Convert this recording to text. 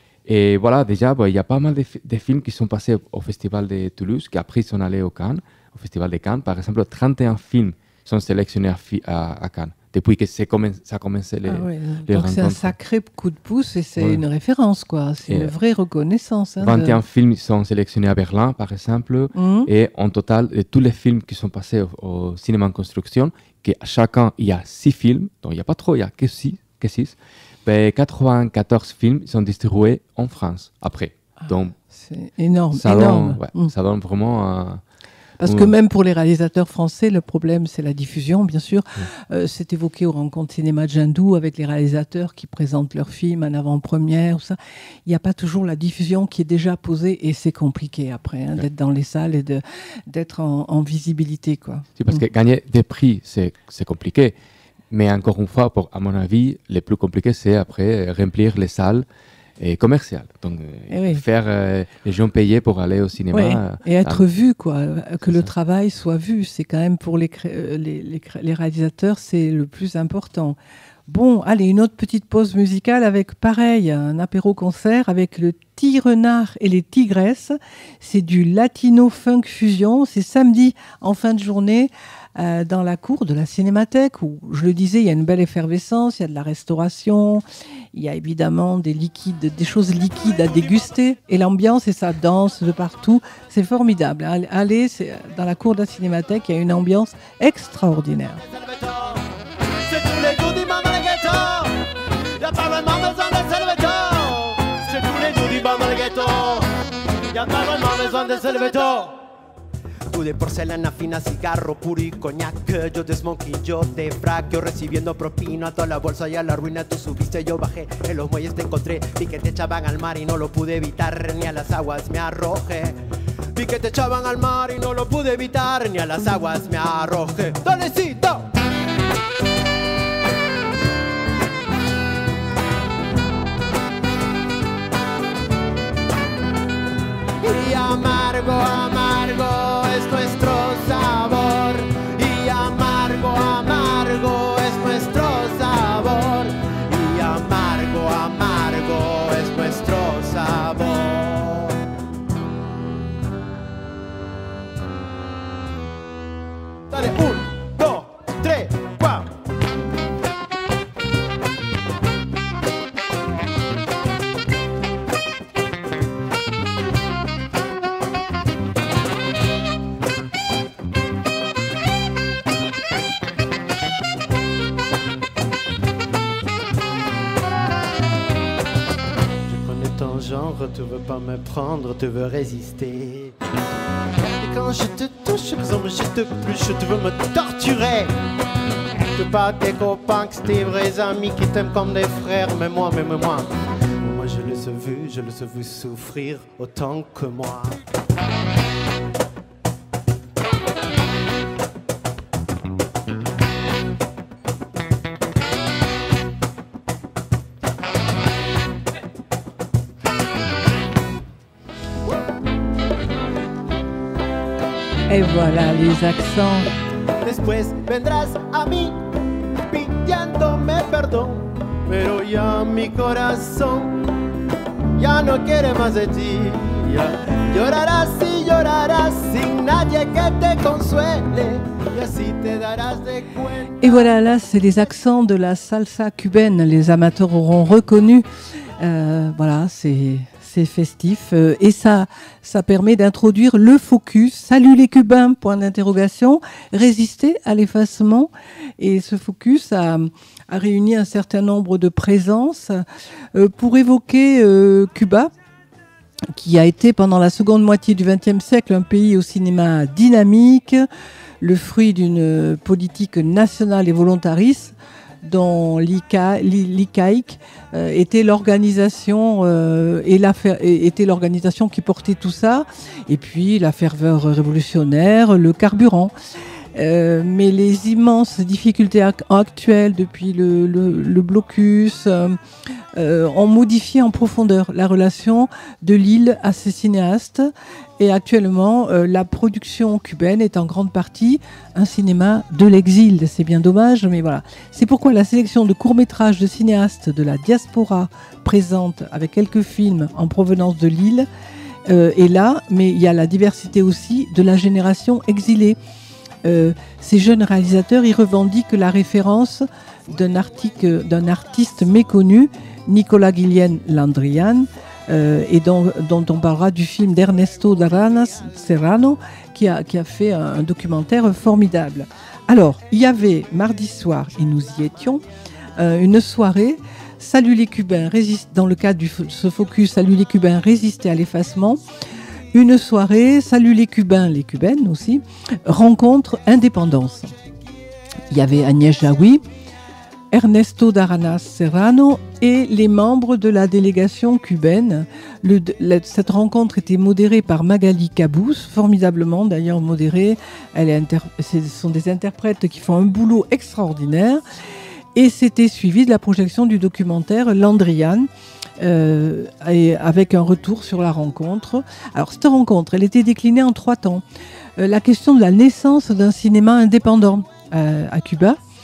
Et voilà, déjà, ben, il y a pas mal de, films qui sont passés au Festival de Toulouse, qui après sont allés au Cannes, au Festival de Cannes. Par exemple, 31 films sont sélectionnés à, Cannes depuis que ça a commencé les, ah Donc c'est un sacré coup de pouce et c'est une référence, quoi. C'est une vraie reconnaissance. 21 hein, films sont sélectionnés à Berlin, par exemple, mmh. et en total, tous les films qui sont passés au, cinéma en construction, que chacun, il y a 6 films, donc il n'y a pas trop, il n'y a que 6, que 6 ben, 94 films sont distribués en France après. Ah, donc, c'est énorme, ça, énorme. Donne, mmh. ça donne vraiment un parce que même pour les réalisateurs français, le problème, c'est la diffusion, bien sûr. Euh, c'est évoqué aux rencontres cinéma de Jindou avec les réalisateurs qui présentent leurs films en avant-première. Ça. Il n'y a pas toujours la diffusion qui est déjà posée et c'est compliqué après hein, d'être dans les salles et d'être en, en, visibilité. Quoi. parce que gagner des prix, c'est compliqué. Mais encore une fois, pour, à mon avis, le plus compliqué, c'est après remplir les salles et commercial. Donc, eh faire euh, les gens payer pour aller au cinéma. Et être vu, quoi. Que le travail soit vu. C'est quand même pour les, euh, les, les, réalisateurs, c'est le plus important. Bon, allez, une autre petite pause musicale avec pareil, un apéro-concert avec le Renard et les Tigresses. C'est du latino funk fusion. C'est samedi en fin de journée euh, dans la cour de la Cinémathèque où, je le disais, il y a une belle effervescence, il y a de la restauration, il y a évidemment des liquides, des choses liquides à déguster et l'ambiance et ça danse de partout. C'est formidable. Allez, dans la cour de la Cinémathèque, il y a une ambiance extraordinaire. De porcelana fina, cigarro, puro y coñac. Yo de smoking, yo de frac, yo recibiendo propina. A toda la bolsa y a la ruina tú subiste, yo bajé. En los muelles te encontré, vi que te echaban al mar y no lo pude evitar, ni a las aguas me arrojé. Vi que te echaban al mar y no lo pude evitar, ni a las aguas me arrojé. ¡Dolecito! es nuestro sabor. Y amargo, amargo es nuestro sabor. Y amargo, amargo es nuestro sabor. Dale, un. Tu veux pas me prendre, tu veux résister. Et quand je te touche, je te plus, tu veux me torturer. Que pas tes copains, que tes vrais amis qui t'aiment comme des frères, mais moi, mais moi. Moi, je les ai vus, je les ai vus souffrir autant que moi. Et voilà les accents. Después vendrás a mí pidiéndome perdón, pero ya mi corazón ya no quiere más de ti. Ya llorarás y llorarás sin nadie que te consuele. Y así te darás de cuenta. Et voilà, là, c'est les accents de la salsa cubaine. Les amateurs auront reconnu. Euh, voilà, c'est c'est festif euh, et ça, permet d'introduire le focus. Salut les Cubains, point d'interrogation, résister à l'effacement. Et ce focus a, a, réuni un certain nombre de présences euh, pour évoquer euh, Cuba, qui a été pendant la seconde moitié du XXe siècle un pays au cinéma dynamique, le fruit d'une politique nationale et volontariste dont l'ICAIC euh, était l'organisation euh, était l'organisation qui portait tout ça, et puis la ferveur révolutionnaire, le carburant. Euh, mais les immenses difficultés actuelles depuis le, le, blocus euh, euh, ont modifié en profondeur la relation de l'île à ses cinéastes. Et actuellement, la production cubaine est en grande partie un cinéma de l'exil. C'est bien dommage, mais voilà. C'est pourquoi la sélection de courts-métrages de cinéastes de la diaspora présente avec quelques films en provenance de l'île est là, mais il y a la diversité aussi de la génération exilée. Euh, ces jeunes réalisateurs y revendiquent la référence d'un artiste méconnu, Nicolas Guillen Landrian, euh, et dont, on parlera du film d'Ernesto Daranas Serrano, qui a, fait un, documentaire formidable. Alors, il y avait mardi soir, et nous y étions, euh, une soirée Salut les Cubains, dans le cadre de ce focus Salut les Cubains, résister à l'effacement une soirée, salut les Cubains, les Cubaines aussi, rencontre indépendance. Il y avait Agnès Jaoui, Ernesto Daranas Serrano et les membres de la délégation cubaine. cette rencontre était modérée par Magali Cabous, formidablement d'ailleurs modérée. Elle ce sont des interprètes qui font un boulot extraordinaire. Et c'était suivi de la projection du documentaire Landriane, euh, et avec un retour sur la rencontre. Alors cette rencontre, elle était déclinée en trois temps. Euh, la question de la naissance d'un cinéma indépendant euh, à Cuba,